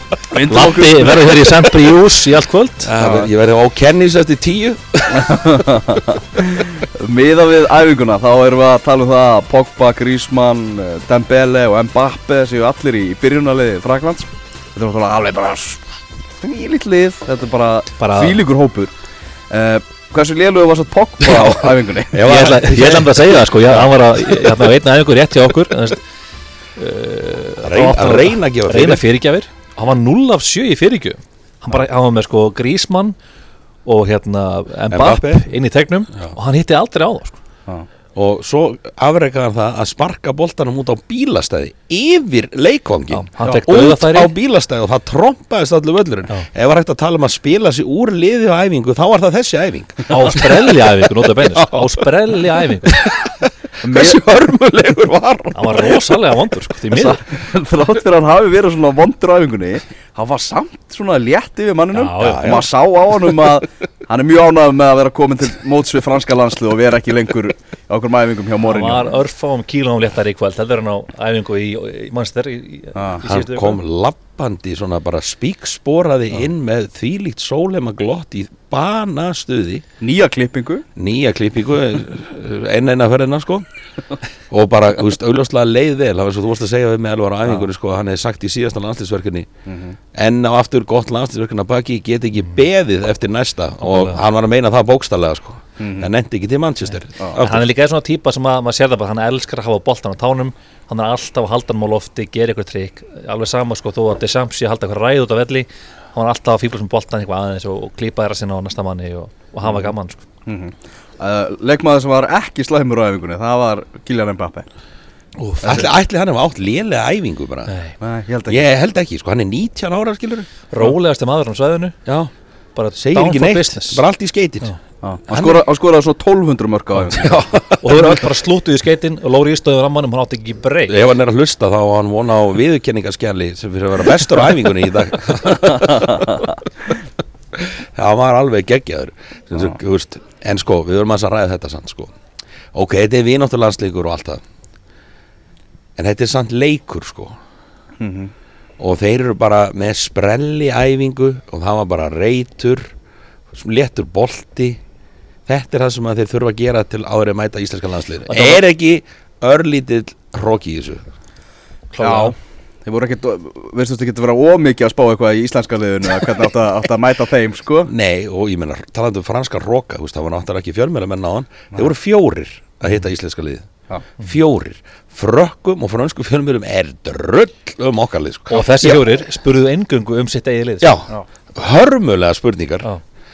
Lappi verður hér í Sempri Jús í allt kvöld. Ég verði á Kennys eftir tíu. Miða við æfinguna þá erum við að tala um það að Pogba, Griezmann, Dembele og Mbappe séu allir í byrjunarliði Fraklands Þetta er náttúrulega alveg bara þvílíkt lið. Þetta er bara, Bara- þvílíkur hópur. Uh, Hversu lélugu var svo Pogba á æfingunni? Ég ætla, ég ætla að segja það sko, ég, hann var að, ég að veitna einhver rétt hjá okkur veist, Reyn, að reyna að gefa reyna fyrirgjafir hann var 0 af 7 í fyrirgjöf hann, bara, hann var með sko Grísmann og hérna Mbappe Mbappe. inn í tegnum Já. og hann hitti aldrei á það sko. Og svo afreikaði hann það að sparka boltanum út á bílastæði Yfir fékk Út á bílastæði og það trompaðist allir völlurinn. Já. Ef var hægt að tala um að spila sig úr liði á æfingu Þá var það þessi æfing. Á sprelli æfingu, á sprelli æfingu Hversu hörmulegur var hann? Hann var rosalega vondur sko, því miður. Þrátt fyrir að hann hafi verið svona vondur á æfingunni Hann var samt svona létt yfir manninum. Já, já, Og maður sá á honum að Hann er mjög ánægð með að vera komin til móts við franska landslið Og vera ekki lengur á okkur æfingum hjá hann Morinju var örfáum kílóum léttari í kvöld þetta er hann á æfingu í, í Manchester í, í, Ah, Hann síðustu kom viku. Lappandi svona bara spíksporaði inn með þvílíkt sólema glott í banastuði. Nýja klippingu. Nýja klippingu enn eina ferðina sko og bara, þú veist, augljóslega leið vel. Það var svo þú vorst að segja við mig alveg á æfingunni sko, hann hefði sagt í síðasta landslýsverkunni en á aftur gott landslýsverkunni að baki get ekki beðið eftir næsta. Og hann var að meina það bókstallega sko. en nefndi ekki til Manchester. Hann er líka svona típa sem að maður sér það bara, hann elskar að hafa boltan á tánum. Hann er alltaf að halda hann á lofti, gera ykkur trikk. Alveg sama sko, þó að að halda eitthvað ræð út á velli hann var alltaf að fíbla sem boltan eitthvað aðeins og, og klípa þeirra sinna á næsta manni og, og hafa gaman sko. mm Leikmaður sem var ekki slæmur á æfingunni Það var Kylian Mbappe ætli, ætli hann hefði átt lélega æfingu bara? Nei. Nei, ég held ekki. Ég held ekki, sko, hann er 19 ára skilur rólegasti maður á svæðinu. Já, bara segir ekki neitt, business. bara allt í skeitin Hann skoraði skoraði svo 1200 mörg á æfingunni. Og þau eru öll bara slútuð í skeitin og Lóri Ístöður rammanum, hann átti ekki breyk ef hann er að hlusta þá á hann vona á viðurkenningaskjali sem fyrir að vera bestur á æfingunni í dag það var alveg geggjaður. En sko, við verðum að ræða þetta samt sko. ok, þetta er vináttulandsleikur og allt það. En þetta er samt leikur sko. Mhm. og þeir eru bara með sprelli æfingu og það var bara reytur léttur bolti. Þetta er það sem þeir þurfa að gera til áður að mæta íslenska var- er ekki örlítill hróki í þessu? Já, þeir voru ekkert, veistu ekki að vera ómikið að spá eitthvað í íslenska liðinu að hvernig átt að, átt að mæta þeim, sko Nei, og ég menna, talandi um franska roka, þú veist, það var náttúrulega ekki fjölmjöla menn á hann Þeir voru fjórir að hitta íslenska lið Já. Fjórir Frökkum og fransku fjölmjölum er drull um okkar lið sko. og þessi fjórir spurðu engöngu um sitt eigið lið Já, Já. hörmulega spurningar Já.